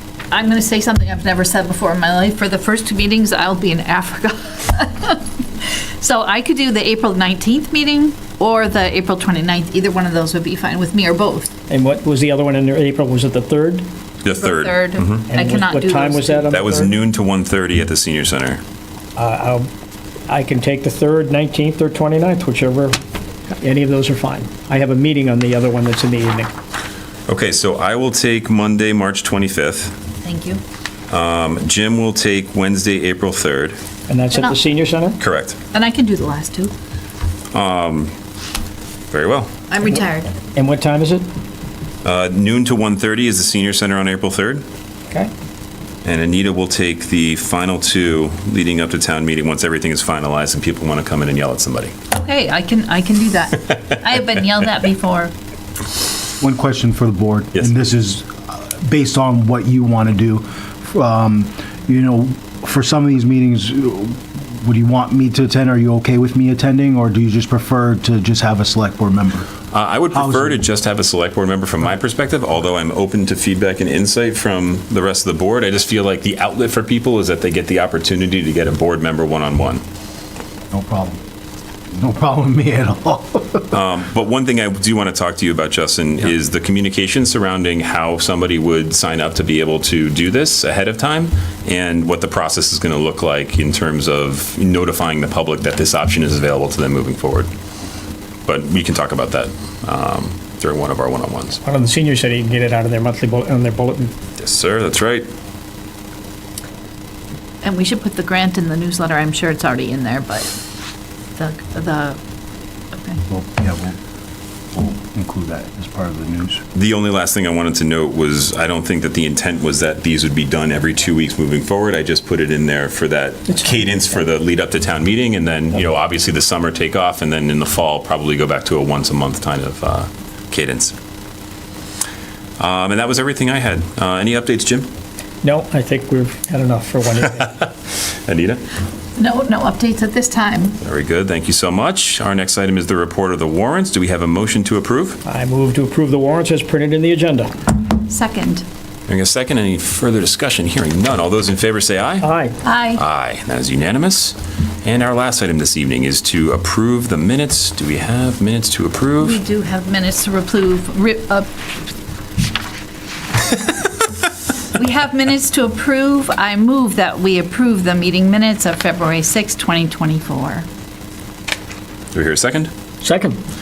I'm going to say something I've never said before in my life. For the first two meetings, I'll be in Africa. So I could do the April 19th meeting or the April 29th. Either one of those would be fine with me or both. And what was the other one in there? April? Was it the 3rd? The third. Third, I And cannot do What those. time was that on the That was 3rd? noon to 1:30 at the senior center. I can take the 3rd, 19th, or 29th, whichever, any of those are fine. I have a meeting on the other one that's in the evening. Okay, so I will take Monday, March 25th. Thank you. Jim will take Wednesday, April 3rd. And that's And at I'll- the senior center? Correct. And I can do the last two. Very well. I'm retired. And what time is it? Uh, Noon to 1:30 is the senior center on April 3rd. Okay. And Anita will take the final two leading up to town meeting, once everything is finalized and people want to come in and yell at somebody. Okay, I can, I can do that. I have been yelled at before. One question for the board. Yes. And this is uh, based on what you want to do. Um, You know, for some of these meetings, would you want me to attend? Are you okay with me attending? Or do you just prefer to just have a select board member? Uh, I would How's prefer to it- just have a select board member from my perspective, although I'm open to feedback and insight from the rest of the board. I just feel like the outlet for people is that they get the opportunity to get a board member one-on-one. No problem. No problem with me at all. But one thing I do want to talk to you about, Justin, is the communication surrounding how somebody would sign up to be able to do this ahead of time and what the process is going to look like in terms of notifying the public that this option is available to them moving forward. But we can talk about that um, during one of our one-on-ones. On the senior center, you can get it out of their monthly, bull- on their bulletin. Yes, sir, that's right. And we should put the grant in the newsletter. I'm sure it's already in there, but the, the, okay. Well, Yeah, we'll- we'll include that as part of the news. The only last thing I wanted to note was, I don't think that the intent was that these would be done every two weeks moving forward. I just put it in there for that cadence for the lead up to town meeting, and then, you know, obviously the summer take off, and then in the fall, probably go back to a once a month kind of uh, cadence. Um, And that was everything I had. Uh, Any updates, Jim? No, I think we've had enough for one evening. Anita? No, no updates at this time. Very good, thank you so much. Our next item is the report of the warrants. Do we have a motion to approve? I move to approve the warrants as printed in the agenda. Second. Hearing a second, any further discussion? Hearing none. All those in favor say aye. Aye. Aye. Aye, that is unanimous. And our last item this evening is to approve the minutes. Do we have minutes to We approve? do have minutes to approve, ri- uh, we have minutes to approve. I move that we approve the meeting minutes of February 6, 2024. Do we hear a second? Second.